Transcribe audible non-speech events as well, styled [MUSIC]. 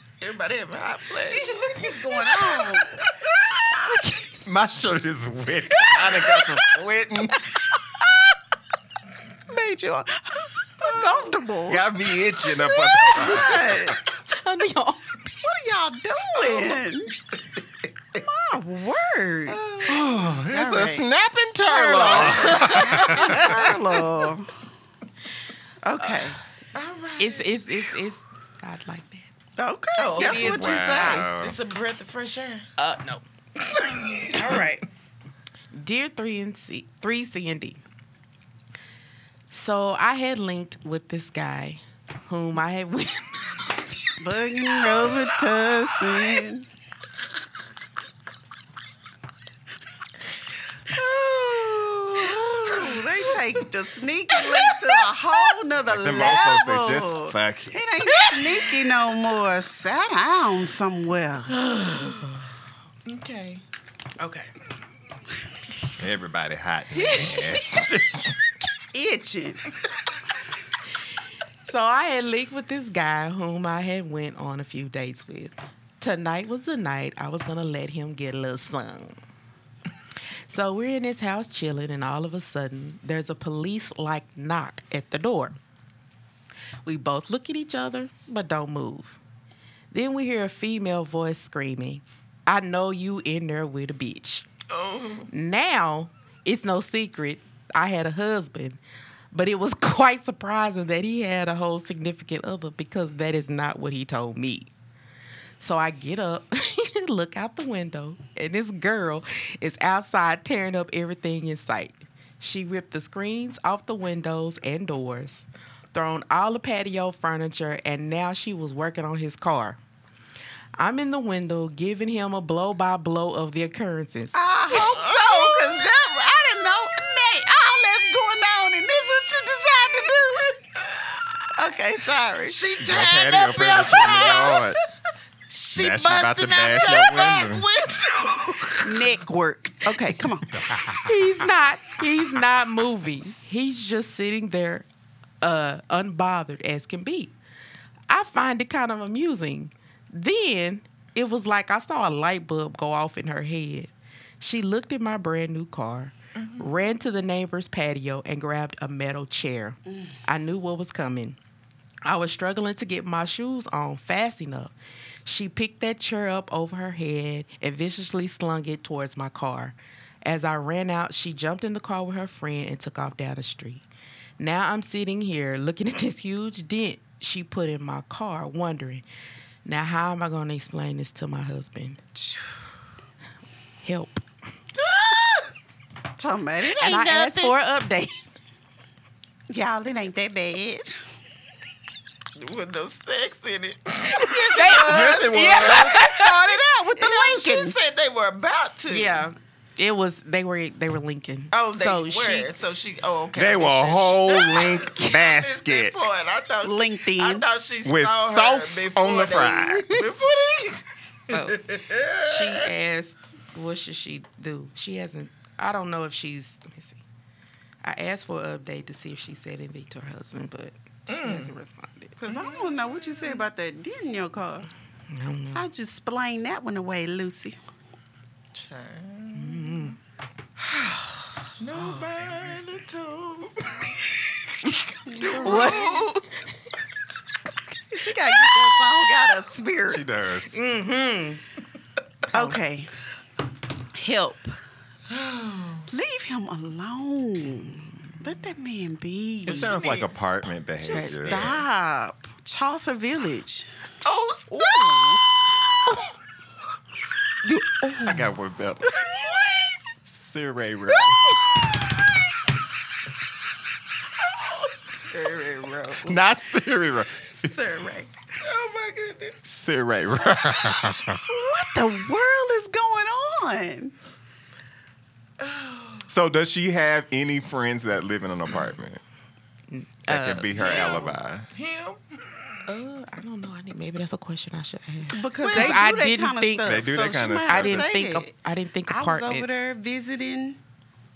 everybody having hot flash. going on. My shirt is wet. I done [LAUGHS] got the sweating. Made you uncomfortable. Got me itching up on the [LAUGHS] What? Under your arm. What are y'all [LAUGHS] doing? My word. Oh, it's All a right. snapping turtle. Carlo. Okay. All right. It's it's it's it's. I'd like that. Okay. Oh, That's it what is. you say. Wow. [LAUGHS] it's a breath of fresh air. Uh, no. All right. Dear three and C, three C and D. So I had linked with this guy, whom I had [LAUGHS] went. Bugging over Tussin. Oh, Oh, They take the sneaky link to a whole nother The mofos level. are just fuck it. It ain't sneaky no more. Sit down somewhere. Okay. Okay. Everybody hot. in their [LAUGHS] ass. Itching. So I had linked with this guy whom I had went on a few dates with. Tonight was the night I was gonna let him get a little slung. So we're in his house chilling, and all of a sudden there's a police-like knock at the door. We both look at each other but don't move. Then we hear a female voice screaming, "I know you in there with a bitch." Oh. Now, it's no secret I had a husband, but it was [LAUGHS] quite surprising that he had a whole significant other because that is not what he told me. So I get up, [LAUGHS] look out the window, and this girl is outside tearing up everything in sight. She ripped the screens off the windows and doors, thrown all the patio furniture, and now she was working on his car. I'm in the window giving him a blow by blow of the occurrences. I hope so, cause that I didn't know Nate, all that's going on, and this what you decide to do. Okay, sorry. She Your tied patio up your furniture hard. She Now she about busted to out bash your your back window. window. Network. Okay, come on. he's not he's not moving he's just sitting there uh unbothered as can be i find it kind of amusing then it was like i saw a light bulb go off in her head she looked at my brand new car ran to the neighbor's patio and grabbed a metal chair i knew what was coming I was struggling to get my shoes on fast enough. She picked that chair up over her head and viciously slung it towards my car. As I ran out, she jumped in the car with her friend and took off down the street. Now I'm sitting here looking at this huge dent she put in my car, wondering, now how am I going to explain this to my husband? [SIGHS] Help. Talking about it And ain't I asked nothing. for an update. [LAUGHS] Y'all, it ain't that bad. With no sex in it. Yes, it was. Started out with the She Lincoln. said they were about to. Yeah. It was they were they were linking. Oh, they so were. She, so she. Oh, okay. They were [LAUGHS] a [LAUGHS] whole link This is the basket point. I thought. I LinkedIn. thought she with saw her sauce before on the they- fries. [LAUGHS] Before they. So Oh. she asked, "What should she do?" She hasn't. I don't know if she's. Let me see. I asked for an update to see if she said anything to her husband, but she hasn't responded. Cause I don't know what you say about that dent in your car. I don't know. I just explain that one away, Lucy. [SIGHS] Oh, Nobody told. What? she gotta get that song out of spirit. She does. Okay. Help. Leave him alone. Let that man be. It sounds like apartment Just behavior. stop. Chaucer Village. Oh, stop. I got one belt. Surrey Road. Surrey [LAUGHS] Road. Not Surrey Road. Surrey. Oh my goodness. Surrey Road. What the world is going on? So does she have any friends that live in an apartment? That could be her alibi. Him. Uh, I don't know. I think maybe that's a question I should ask. Because Well, they do I that didn't kind of think- stuff. They do so that she kinda might stuff. I have didn't said think. it. Of, I didn't think I was apartment. over there visiting